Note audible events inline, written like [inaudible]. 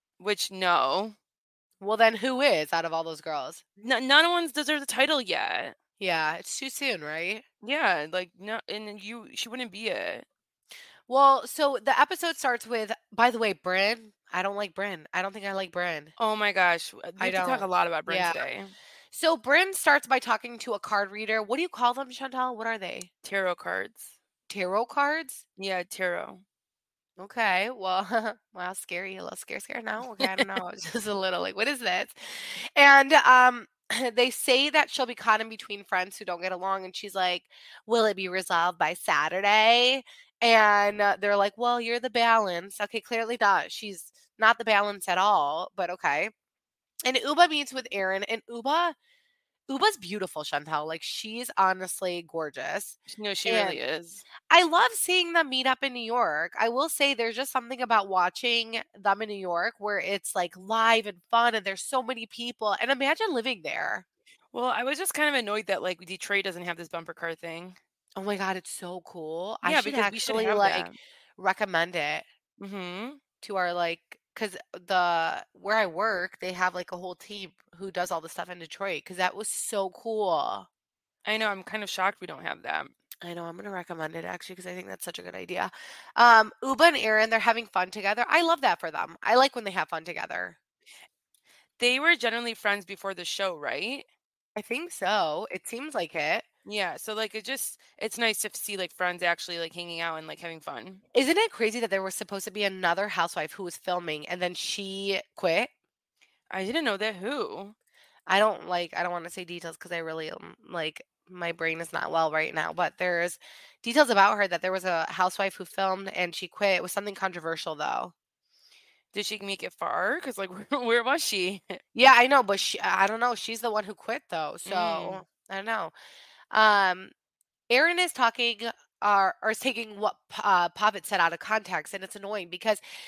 Which no, Well, then who is out of all those girls? None of one's deserves the title yet. Yeah, it's too soon, right? Yeah, like no, and you she wouldn't be it. Well, so the episode starts with, by the way, Brynn. I don't like Brynn. I don't think I like Brynn. Oh my gosh, we I don't talk a lot about Brynn Yeah. today. So Brynn starts by talking to a card reader. What do you call them, Chantal? What are they? Tarot cards. Tarot cards? Yeah, tarot. Okay. Well, [laughs] wow, scary. A little scare, scare now. Okay, I don't know. It's just a little like, what is this? And um, [clears throat] they say that she'll be caught in between friends who don't get along, and she's like, "Will it be resolved by Saturday?" And uh, they're like, "Well, you're the balance." Okay, clearly not. She's not the balance at all. But okay. And Ubah meets with Erin, and Ubah, Ubah's beautiful, Chantal. Like she's honestly gorgeous. No, she And really is. I love seeing them meet up in New York. I will say there's just something about watching them in New York where it's like live and fun and there's so many people. And imagine living there. Well, I was just kind of annoyed that like Detroit doesn't have this bumper car thing. Oh my God, it's so cool. I Yeah, should because we should actually have like that. recommend it Mm-hmm. to our like, because the where I work, they have like a whole team who does all the stuff in Detroit because that was so cool. I know. I'm kind of shocked we don't have that. I know I'm gonna recommend it actually because I think that's such a good idea. Um, Ubah and Erin, they're having fun together. I love that for them. I like when they have fun together. They were generally friends before the show, right? I think so. It seems like it. Yeah. So like it just it's nice to see like friends actually like hanging out and like having fun. Isn't it crazy that there was supposed to be another housewife who was filming and then she quit? I didn't know that. Who? I don't like I don't want to say details because I really um, like my brain is not well right now, but there's details about her that there was a housewife who filmed and she quit. It was something controversial though. Did she make it far? Because like [laughs] where, where was she? Yeah, I know, but she I don't know. She's the one who quit though. So Mm. I don't know. Um Erin is talking uh, or is taking what uh, Pavit said out of context, and it's annoying because